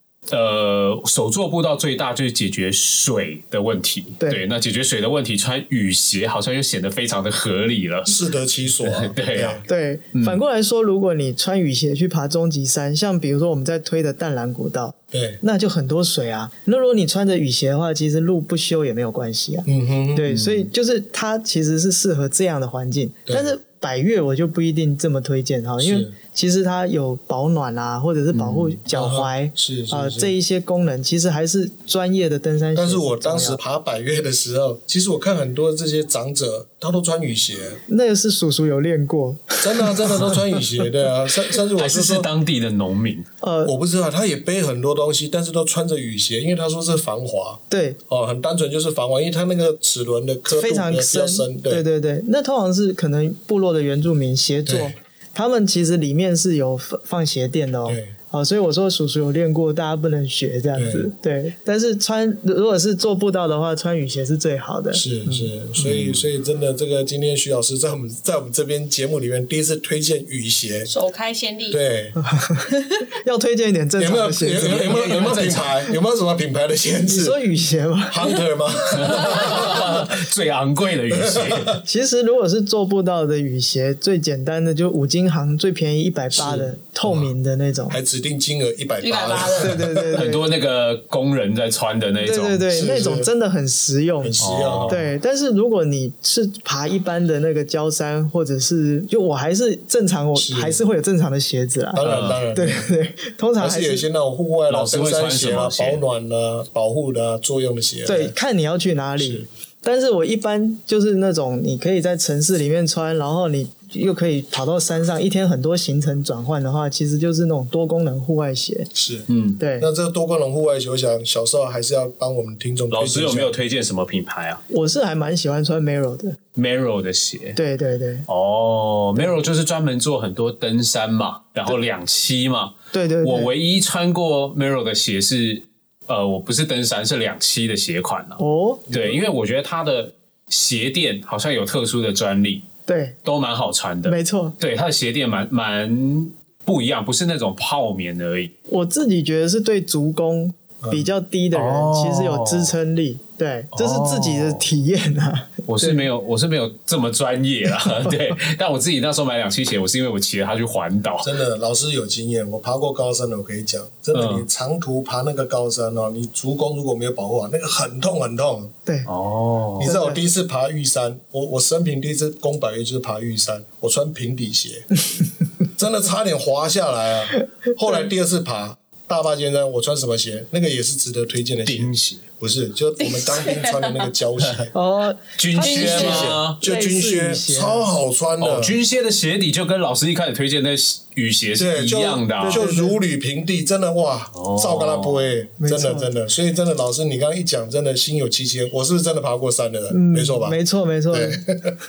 呃，手作步道最大就是解决水的问题。对那解决水的问题，穿雨鞋好像又显得非常的合理了。，嗯适得其所啊 对啊对，反过来说，如果你穿雨鞋去爬终极山，像比如说我们在推的淡蓝古道，对，那就很多水啊。那如果你穿着雨鞋的话，其实路不修也没有关系啊。嗯哼，对，所以就是它其实是适合这样的环境，对但是百越我就不一定这么推荐哈，因为是其实它有保暖啊，或者是保护脚踝嗯是是啊、是这一些功能，其实还是专业的登山鞋重要。但是我当时爬百越的时候，其实我看很多这些长者，他都穿雨鞋，那个是叔叔有练过，真的啊、真的都穿雨鞋的啊，甚甚至我还是是是说，当地的农 民，呃，我不知道，他也背很多东西，但是都穿着雨鞋，因为他说是防滑对，哦，很单纯就是防滑，因为他那个齿轮的刻度非常比较深，深，对对那通常是可能部落的原住民协作对，他们其实里面是有放放鞋垫的哦对。好、所以我说叔叔有练过，大家不能学这样子。对，但是穿如果是做步道的话，穿雨鞋是最好的。是是，嗯所以所以真的，这个今天徐老师在我们在我们这边节目里面第一次推荐雨鞋，首开先例。对，要推荐一点正有常没有的有鞋子吗。有有没有有没有品牌？有没有什么品牌的限你制说雨鞋吗？ ？Hunter 吗？最昂贵的雨鞋，其实如果是做步道的雨鞋，最简单的就五金行最便宜一百八的透明的那种，还直指定金额一百一百八八，的，对对对很对多那个工人在穿的那对种，对对，是那种是真的很实用很。实哦用。对，但是如果你是爬一般的那个焦山，或者是就我还是正常，我是还是会有正常的鞋子啦。啊当然当然，嗯对对，通常还还是有一些那种户外啦老、师登会山穿鞋什啦么、鞋保暖啦、保护的作用的鞋。对，看你要去哪里。但是我一般就是那种你可以在城市里面穿，然后你又可以跑到山上，一天很多行程转换的话，其实就是那种多功能户外鞋。是。嗯，对，那这个多功能户外鞋，我想小时候还是要帮我们听众老推荐师一下有没有推荐什么品牌啊我是还蛮喜欢穿 Mero 的。 ？Mero 的鞋。对对对哦，Mero 就是专门做很多登山嘛，然后两栖嘛。对对对，我唯一穿过 Mero 的鞋是，呃，我不是登山，是两栖的鞋款啊。哦，对，因为我觉得它的鞋垫好像有特殊的专利，对，都蛮好穿的。没错，对，它的鞋垫蛮蛮不一样，不是那种泡棉而已。我自己觉得是对足弓嗯比较低的人，哦其实有支撑力。对，这是自己的体验啊。哦我是没有，我是没有这么专业啦。 对，但我自己那时候买两栖鞋，我是因为我骑着它去环 岛。真的，老师有经验，我爬过高山的，我可以讲，真的，嗯你长途爬那个高山哦，你足弓如果没有保护好，那个很痛很痛。 对，，哦你，知道我第一次爬玉山，我我生平第一次攻百越就是爬玉山，我穿平 底鞋，真的差点滑下来啊！后来第二次爬大坝尖山，我穿什么鞋？那个也是值得推荐的鞋，钉鞋、不是，就我们当兵穿的那个胶 鞋哦，军靴它是吗？就军靴，类似于鞋超好穿的。哦，军靴的鞋底就跟老师一开始推荐的雨鞋是对，一就样的、啊。就如履平地，真的哇哦，照跟他不会，没错真的真的，所以真的老师，你刚刚一讲，真的心有戚戚焉。我是不是真的爬过山的人？没错吧？没错，没错。对，